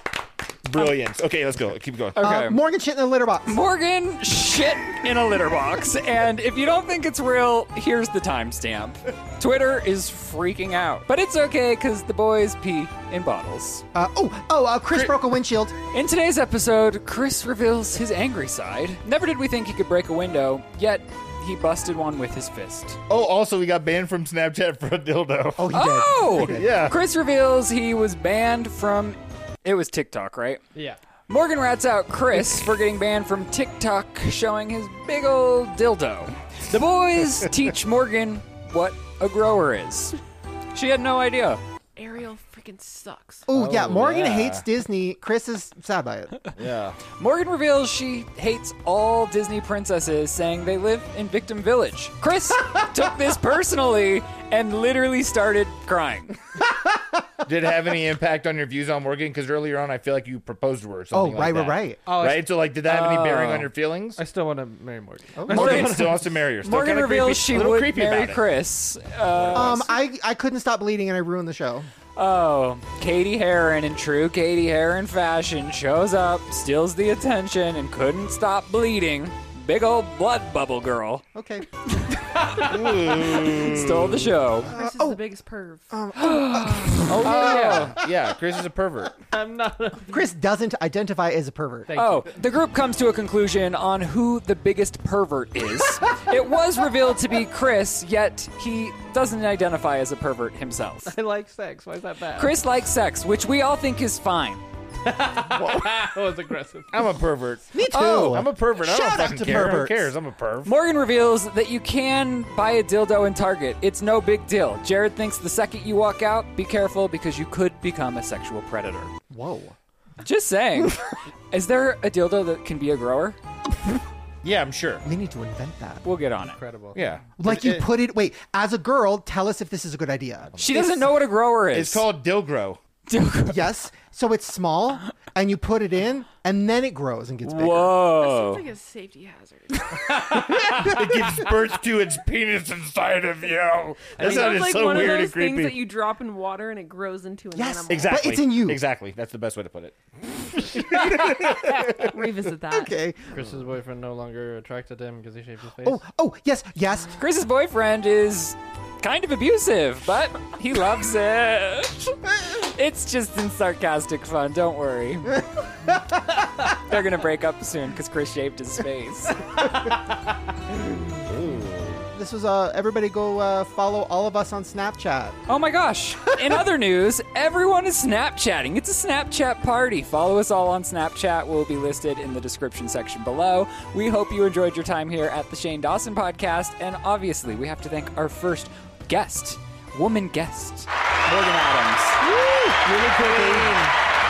brilliance. Okay, let's go. Keep going. Uh, Morgan shit in the litter box. Morgan shit in a litter box. And if you don't think it's real, here's the timestamp. Twitter is freaking out. But it's okay because the boys pee in bottles. Uh, oh, oh, uh, Chris broke a windshield. In today's episode, Chris reveals his angry side. Never did we think he could break a window, yet he busted one with his fist. Oh, also, we got banned from Snapchat for a dildo. Oh, he Oh! did. yeah. Chris reveals he was banned from. It was TikTok, right? Yeah. Morgan rats out Chris for getting banned from TikTok showing his big old dildo. The boys teach Morgan what a grower is. She had no idea. Ariel freaking sucks. Ooh, yeah. Oh, Morgan yeah. hates Disney. Chris is sad by it. Oh, Yeah. Morgan reveals she hates all Disney princesses, saying they live in Victim Village. Chris took this personally and literally started crying. did have any impact on your views on Morgan? Because earlier on, I feel like you proposed to her. Or something Oh, like right, right, that. right. Oh, I- right. So, like, did that have any bearing Oh. on your feelings? I still want to marry Morgan. Morgan still wants to marry her. Still Morgan kinda creepy- reveals she little would creepy marry about it. Chris. Uh, Um, I I couldn't stop bleeding and I ruined the show. oh, Katie Heron in true Katie Heron fashion shows up, steals the attention, and couldn't stop bleeding. Big old blood bubble girl Okay. stole Hmm. the show. Uh, Chris is the biggest perv. Oh yeah. Yeah, Chris is a pervert. I'm not. A, Chris doesn't identify as a pervert. thank Oh, the group comes to a conclusion on who the biggest pervert is. it was revealed to be Chris, yet he doesn't identify as a pervert himself. you. I like sex. Why is that bad? Chris likes sex, which we all think is fine. that was aggressive. I'm a pervert. Me too. Oh, I'm a pervert. I don't Shout out fucking to care. perverts. Who cares? I'm a perv. Morgan reveals that you can buy a dildo in Target. It's no big deal. Jared thinks the second you walk out, be careful because you could become a sexual predator. Whoa. Just saying. is there a dildo that can be a grower? yeah, I'm sure. We need to invent that. We'll get on it. Incredible. Yeah. Like you put it. Wait, as a girl, tell us if this is a good idea. She doesn't know what a grower is. It's called Dilgro. Yes. So it's small, and you put it in, and then it grows and gets bigger. Oh. Seems Whoa. like a safety hazard. It gives birth to its penis inside of you. I mean, That sounded it's like so one weird of those and creepy. things that you drop in water and it grows into an Yes, animal. Exactly. But it's in you. Exactly. That's the best way to put it. Revisit that. Okay. Chris's boyfriend no longer attracted him because he shaved his face. Oh, oh, yes, yes. Chris's boyfriend is kind of abusive, but he loves it. It's just in sarcastic fun, don't worry. They're gonna break up soon because Chris shaved his face. This was uh everybody go uh, follow all of us on Snapchat. Oh my gosh. In other news, everyone is Snapchatting. It's a Snapchat party. Follow us all on Snapchat. We'll be listed in the description section below. We hope you enjoyed your time here at the Shane Dawson podcast. And obviously, we have to thank our first guest, woman guest, Morgan Adams. Really quickly.